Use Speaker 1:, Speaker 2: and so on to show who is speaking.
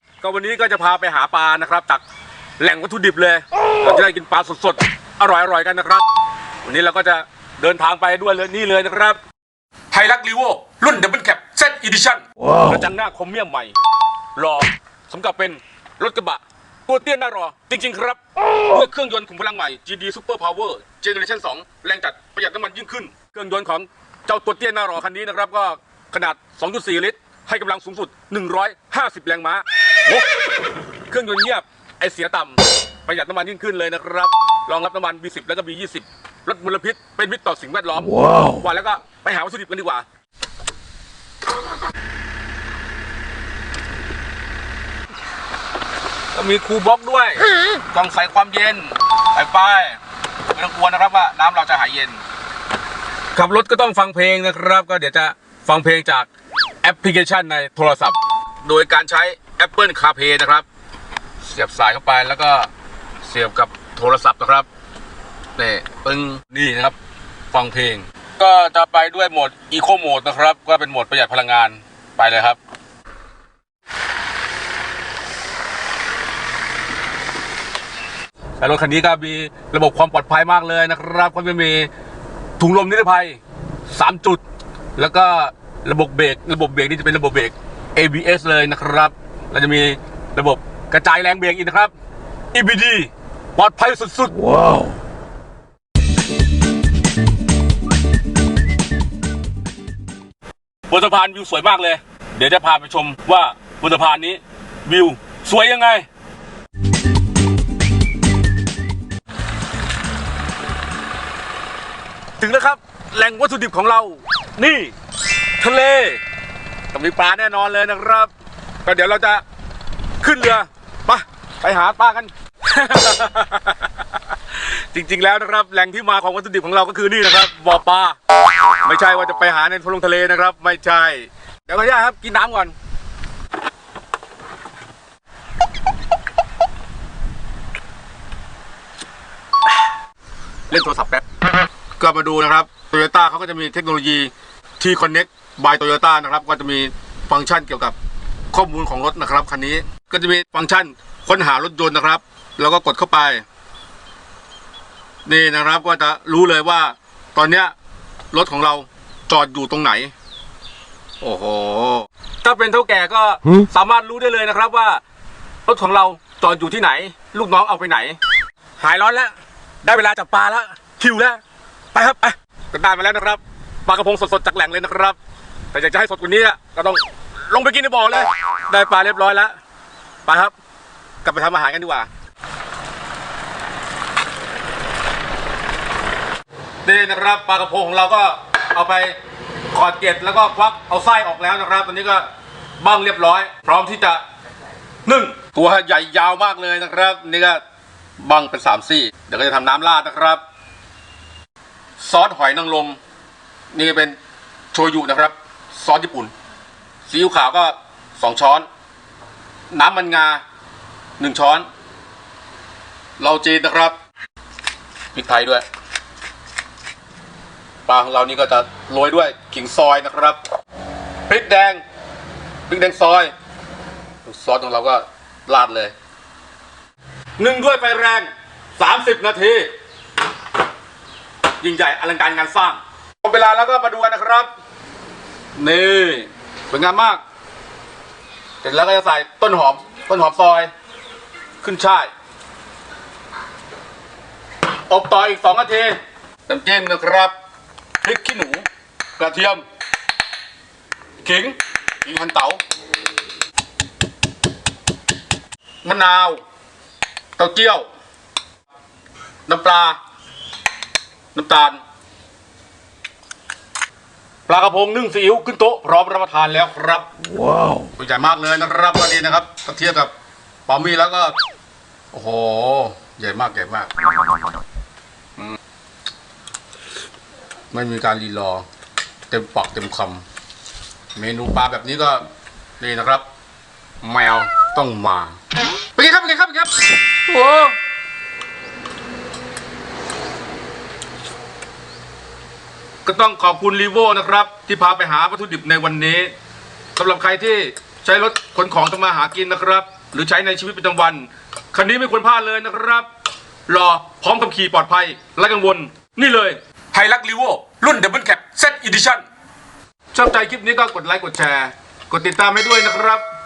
Speaker 1: ก็วันนี้ก็จะพาไปหาปลานะครับจากแหล่งวัตถุดิบเลยเราจะได้กินปลาสดๆ อร่อยๆกันนะครับ วันนี้เราก็จะเดินทางไปด้วยเลยนี่เลยนะครับไฮรักลีโวรุ่นดับเบิลแคปเซตอีดิชั่นกระจังหน้าคมเมี่ยมใหม่รอสมกับเป็นรถกระบะตัวเตี้ยหน้ารอ จริง ๆ ครับด้วยเครื่องยนต์ขุมพลังใหม่ GD Super Power Generation 2 แรงจัดประหยัดน้ำมันยิ่งขึ้น เครื่องยนต์ของเจ้าตัวเตี้ยหน้ารอคันนี้นะครับก็ ขนาด 2.4 ลิตร ให้กำลังสูงสุด 150 แรงม้าโอ้เครื่องยนต์เงียบ ไอเสียต่ำประหยัดน้ำมันยิ่งขึ้นเลยนะครับ รองรับน้ำมัน B10 แล้วก็ B20 ลดมลพิษ เป็นมิตรต่อสิ่งแวดล้อมว่าแล้วก็ไปหาวัตถุดิบกันดีกว่าก็มีคูลบล็อกด้วยกล่องใส่ความเย็นไปไปไม่ต้องกลัวนะครับว่าน้ำเราจะหายเย็นขับรถก็ต้องฟังเพลงนะครับ ก็เดี๋ยวจะ ฟังเพลงจากแอปพลิเคชันในโทรศัพท์ โดยการใช้ Apple CarPlay นะครับ เสียบสายเข้าไปแล้วก็เสียบกับโทรศัพท์นะครับนี่ปึ้งนี่นะครับ ฟังเพลง ก็จะไปด้วยโหมด Eco Mode นะครับ ก็เป็นโหมดประหยัดพลังงานไปเลยครับแต่รถคันนี้ก็มีระบบความปลอดภัยมากเลยนะครับ ก็จะมีถุงลมนิรภัย 3 จุด แล้วก็ระบบเบรกระบบเบรกนี่จะเป็นระบบเบรก ABS เลยนะครับ เราจะมีระบบกระจายแรงเบรกอีกนะครับ EBD ปลอดภัยสุดๆ ว้าวบนสะพานวิวสวยมากเลย เดี๋ยวจะพาไปชมว่าบนสะพานนี้วิวสวยยังไง ถึงแล้วครับ แหล่งวัตถุดิบของเรา นี่ ทะเลต้องมีปลาแน่นอนเลยนะครับ ก็เดี๋ยวเราจะขึ้นเรือไปไปหาปลากัน จริงๆแล้วนะครับ แหล่งที่มาของวัตถุดิบของเราก็คือนี่นะครับบ่อปลาไม่ใช่ว่าจะไปหาในทะลงทะเลนะครับ ไม่ใช่เดี๋ยวขออนุญาตครับกินน้ำก่อนเล่นโทรศัพท์แป๊บ ก็มาดูนะครับโตโยต้าเขาก็จะมีเทคโนโลยี T Connect by Toyota นะครับ ก็จะมีฟังก์ชันเกี่ยวกับข้อมูลของรถนะครับคันนี้ก็จะมีฟังก์ชันค้นหารถยนต์นะครับ แล้วก็กดเข้าไป นี่นะครับก็จะรู้เลยว่า ตอนเนี้ยรถของเราจอดอยู่ตรงไหน โอ้โหถ้าเป็นเท่าแก่ก็สามารถรู้ได้เลยนะครับว่า รถของเราจอดอยู่ที่ไหน ลูกน้องเอาไปไหน หายร้อนแล้ว ได้เวลาจับปลาแล้วคิวแล้ว ไปครับไปก็ได้มาแล้วนะครับปลากระพงสดๆจากแหล่งเลยนะครับ แต่อยากจะให้สดกว่านี้ก็ต้องลงไปกินในบ่อเลย ได้ปลาเรียบร้อยแล้วไปครับ กลับไปทำอาหารกันดีกว่านี่นะครับปลากระพงของเราก็เอาไปขอดเกล็ดแล้วก็ควักเอาไส้ออกแล้วนะครับ ตอนนี้ก็บ้างเรียบร้อย พร้อมที่จะนึ่งตัวใหญ่ยาวมากเลยนะครับ นี่ก็บังเป็นสามซี่ เดี๋ยวก็จะทำน้ำราดนะครับ ซอสหอยนางรมนี่เป็นโชยุนะครับ ซอสญี่ปุ่นซีอิ๊วขาวก็สองช้อน น้ำมันงาหนึ่งช้อน เราจีนนะครับพริกไทยด้วยปลาของเรานี่ก็จะโรยด้วยขิงซอยนะครับพริกแดงพริกแดงซอย ซอสของเราก็ราดเลยนึ่งด้วยไฟแรง 30 นาที ยิ่งใหญ่อลังการงานสร้างหมดเวลาแล้วก็มาดูกันนะครับ นี่สวยงามมากเสร็จแล้วก็จะใส่ต้นหอม ต้นหอมซอย ขึ้นช่ายอบต่ออีกสองนาทีน้ำจิ้มนะครับพริกขี้หนู กระเทียมขิงขิงหันเตามะนาวเต้าเจี้ยว น้ำปลา น้ำตาล ปลากระพงนึ่งซีอิ๊วขึ้นโต๊ะพร้อมรับประทานแล้วครับ ว้าวตัวใหญ่มากเลยนะครับวันนี้นะครับถ้าเทียบกับปามี่แล้วก็ โอ้โห ใหญ่มากใหญ่มากอืมไม่มีการรีรอ เต็มปากเต็มคำเมนูปลาแบบนี้ก็นี่นะครับ แมวต้องมา ไปกินครับไปกินครับไปกินครับ โอ้ ก็ต้องขอบคุณรีโวนะครับ ที่พาไปหาวัตถุดิบในวันนี้สำหรับใครที่ใช้รถขนของทำมาหากินนะครับ หรือใช้ในชีวิตประจำวัน คันนี้ไม่ควรพลาดเลยนะครับ รอพร้อมกับขี่ปลอดภัยและกังวล นี่เลยไฮลักรีโวรุ่นดับเบิลแคปเซตอีดิชั่นชอบใจคลิปนี้ก็กดไลค์กดแชร์ กดติดตามให้ด้วยนะครับ